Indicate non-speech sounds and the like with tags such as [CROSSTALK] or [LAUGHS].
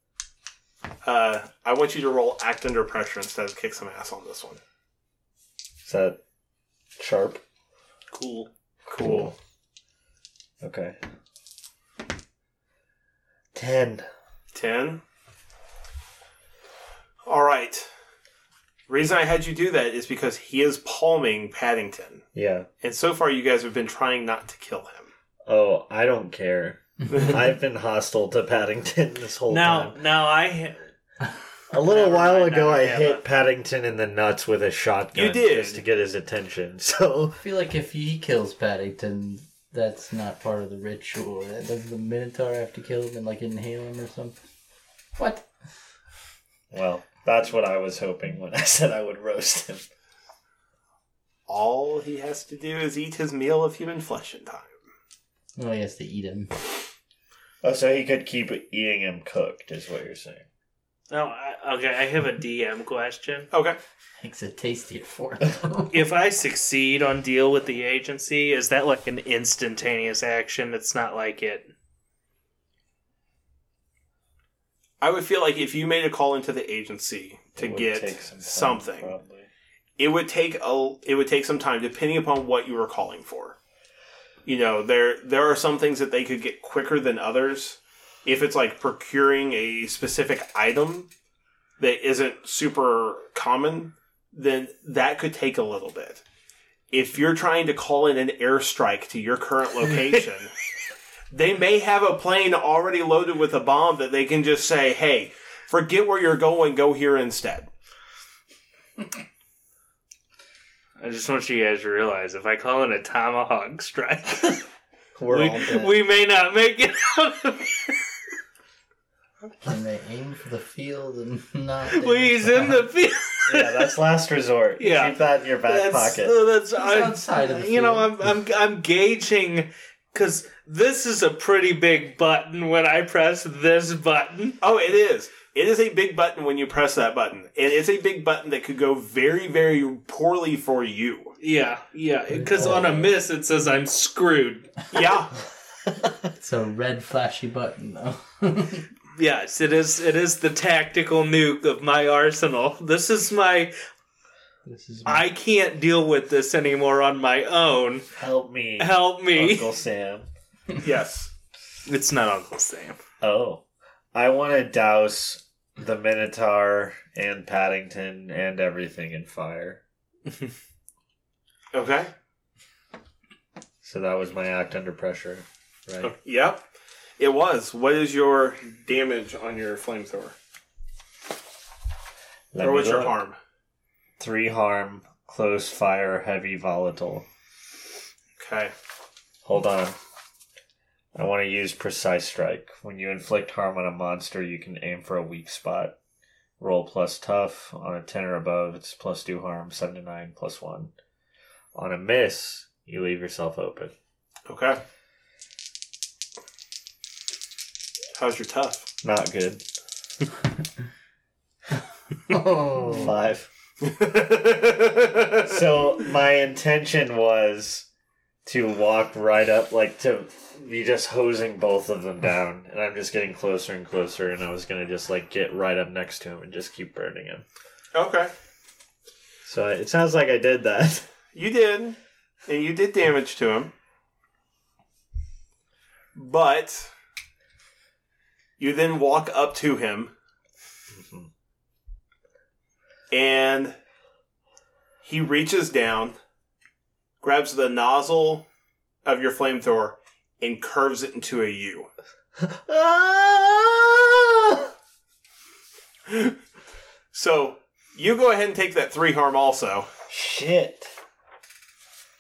Uh, I want you to roll act under pressure instead of kick some ass on this one. Is that sharp? Cool. Cool. Okay. Ten. Ten. All right. Reason I had you do that is because he is palming Paddington, Yeah. and so far you guys have been trying not to kill him. Oh, I don't care. I've been hostile to Paddington this whole Now, time. now I A little Never while mind, ago, now I I have hit a- Paddington in the nuts with a shotgun You did. just to get his attention. [LAUGHS] So I feel like if he kills Paddington, that's not part of the ritual. Doesn't the Minotaur have to kill him and like inhale him or something? What? Well, that's what I was hoping when I [LAUGHS] said I would roast him. All he has to do is eat his meal of human flesh in time. Well, he has to eat him. Oh, so he could keep eating him cooked, is what you're saying. no. I, okay, I have a DM question. Okay. Makes it tastier [LAUGHS] for him. If I succeed on deal with the agency, is that like an instantaneous action? It's not like it. I would feel like if you made a call into the agency to It would get take some time, something, probably. it would take a it would take some time depending upon what you were calling for. You know, there there are some things that they could get quicker than others. If it's like procuring a specific item that isn't super common, then that could take a little bit. If you're trying to call in an airstrike to your current location, they may have a plane already loaded with a bomb that they can just say, "Hey, forget where you're going, go here instead." I just want you guys to realize if I call in a [LAUGHS] tomahawk strike, We're all we, dead. we may not make it out of and they aim for the field and not. [LAUGHS] Please, in the field. yeah, that's last resort. Yeah. Keep that in your back That's, pocket. uh, that's I, outside of the you know, I'm field. I'm I'm gauging because this is a pretty big button. When I press this button, Oh, it is. It is a big button when you press that button. And it's a big button that could go very, very poorly for you. yeah, yeah, because on Oh. a miss it says I'm screwed. Yeah. It's a red flashy button though. Yes, it is. It is the tactical nuke of my arsenal. This is my. [LAUGHS] this is my I can't deal with this anymore on my own. Help me, Help Oh, [LAUGHS] me. Uncle Sam. yes. It's not Uncle Sam. Oh, I want to douse the Minotaur and Paddington and everything in fire. Okay. So that was my act under pressure, right? Yep. It was. What is your damage on your flamethrower? Let Or me what's your look. harm? Three harm, close fire, heavy volatile. Okay. Hold on. I want to use precise strike. When you inflict harm on a monster, you can aim for a weak spot. Roll plus tough. On a 10 or above, it's plus 2 harm, 7 to 9, plus 1. On a miss, you leave yourself open. Okay. How's your tough? Not good. oh, Five. so my intention was to walk right up, like to be just hosing both of them down, and I'm just getting closer and closer, and I was gonna just like get right up next to him and just keep burning him. Okay. So it sounds like I did that. [LAUGHS] You did. And you did damage to him. But you then walk up to him. And he reaches down, grabs the nozzle of your flamethrower, and curves it into a U. Ah! So you go ahead and take that three harm also. Shit.